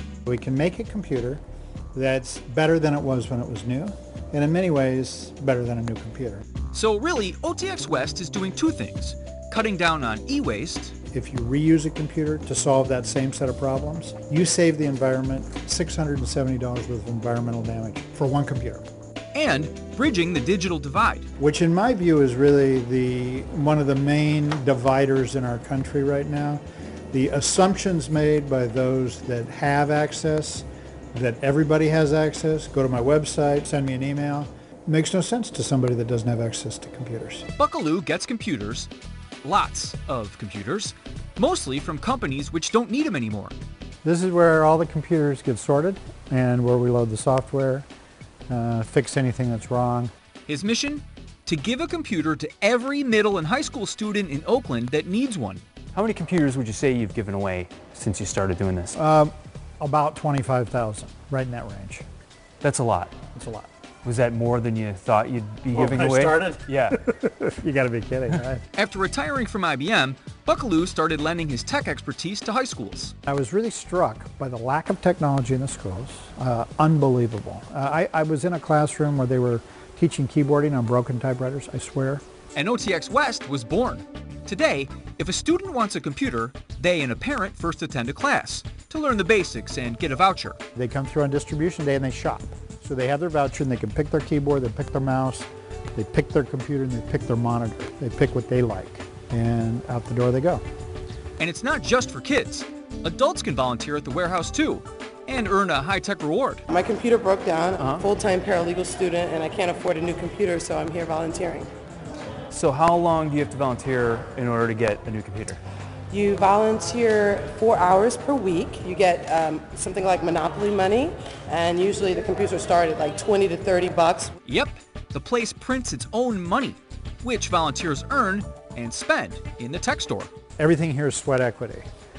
We can make a computer that's better than it was when it was new, and in many ways, better than a new computer. So really, OTX West is doing two things, cutting down on e-waste if you reuse a computer to solve that same set of problems, you save the environment $670 worth of environmental damage for one computer. And bridging the digital divide. Which in my view is really the one of the main dividers in our country right now. The assumptions made by those that have access, that everybody has access, go to my website, send me an email, makes no sense to somebody that doesn't have access to computers. Buckelew gets computers lots of computers, mostly from companies which don't need them anymore. This is where all the computers get sorted and where we load the software, uh, fix anything that's wrong. His mission? To give a computer to every middle and high school student in Oakland that needs one. How many computers would you say you've given away since you started doing this? Um, about 25,000, right in that range. That's a lot. That's a lot. Was that more than you thought you'd be well, giving I away? started? Yeah. you got to be kidding, right? After retiring from IBM, Buckelew started lending his tech expertise to high schools. I was really struck by the lack of technology in the schools. Uh, unbelievable. Uh, I, I was in a classroom where they were teaching keyboarding on broken typewriters, I swear. And OTX West was born. Today, if a student wants a computer, they and a parent first attend a class to learn the basics and get a voucher. They come through on distribution day and they shop. So they have their voucher and they can pick their keyboard, they pick their mouse, they pick their computer and they pick their monitor. They pick what they like and out the door they go. And it's not just for kids. Adults can volunteer at the warehouse too and earn a high-tech reward. My computer broke down. I'm a full-time paralegal student and I can't afford a new computer so I'm here volunteering. So how long do you have to volunteer in order to get a new computer? You volunteer four hours per week. You get um, something like Monopoly money, and usually the computers start at like 20 to 30 bucks. Yep, the place prints its own money, which volunteers earn and spend in the tech store. Everything here is sweat equity.